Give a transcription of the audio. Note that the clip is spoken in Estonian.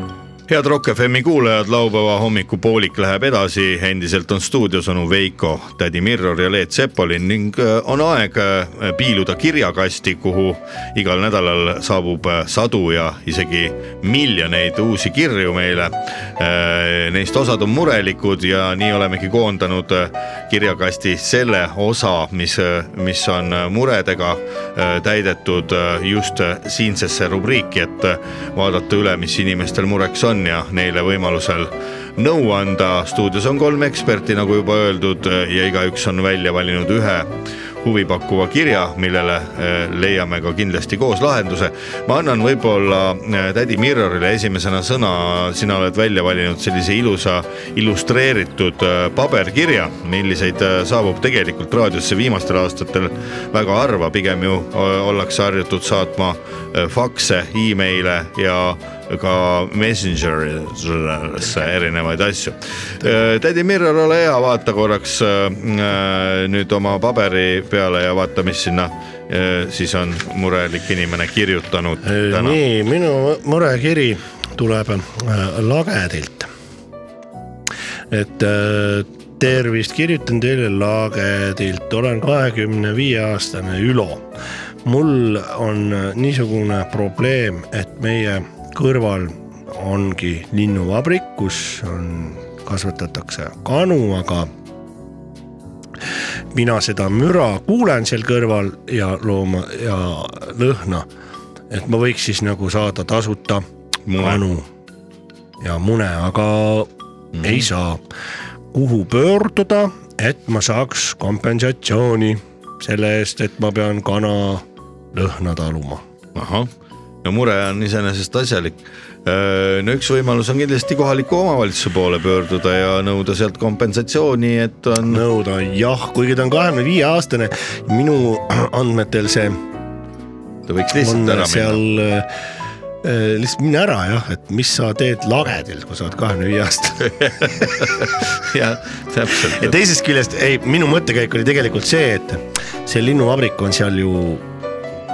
head Rock FM-i kuulajad , laupäeva hommikupoolik läheb edasi , endiselt on stuudios onu Veiko , tädi Mirror ja Leet Sepolin ning äh, on aeg äh, piiluda kirjakasti , kuhu igal nädalal saabub äh, sadu ja isegi miljoneid uusi kirju meile . Neist osad on murelikud ja nii olemegi koondanud äh, kirjakasti selle osa , mis , mis on äh, muredega äh, täidetud äh, just äh, siinsesse rubriiki , et äh, vaadata üle , mis inimestel mureks on ja neile võimalusel nõu anda . stuudios on kolm eksperti , nagu juba öeldud , ja igaüks on välja valinud ühe huvipakkuva kirja , millele äh, leiame ka kindlasti koos lahenduse . ma annan võib-olla äh, tädi Mirrorile esimesena sõna , sina oled välja valinud sellise ilusa illustreeritud äh, paberkirja , milliseid äh, saabub tegelikult raadiosse viimastel aastatel väga harva , pigem ju äh, ollakse harjutud saatma äh, fakse , email'e ja ka Messengerisse erinevaid asju . tädi Mirror , ole hea , vaata korraks äh, nüüd oma paberi peale ja vaata , mis sinna äh, siis on murelik inimene kirjutanud täna . nii , minu murekiri tuleb äh, Lagedilt . et äh, tervist , kirjutan teile Lagedilt , olen kahekümne viie aastane Ülo . mul on äh, niisugune probleem , et meie kõrval ongi linnuvabrik , kus on , kasvatatakse kanu , aga mina seda müra kuulen seal kõrval ja looma ja lõhna . et ma võiks siis nagu saada tasuta Mune. kanu ja mune , aga mm. ei saa . kuhu pöörduda , et ma saaks kompensatsiooni selle eest , et ma pean kana lõhna taluma ahah , ja mure on iseenesest asjalik . no üks võimalus on kindlasti kohaliku omavalitsuse poole pöörduda ja nõuda sealt kompensatsiooni , et on no. nõuda jah , kuigi ta on kahekümne viie aastane , minu andmetel see ta võiks on lihtsalt ära seal... minna . seal äh, lihtsalt mine ära jah , et mis sa teed lagedil , kui sa oled kahekümne viie aastane . jah , ja täpselt . teisest küljest , ei minu mõttekäik oli tegelikult see , et see linnuvabrik on seal ju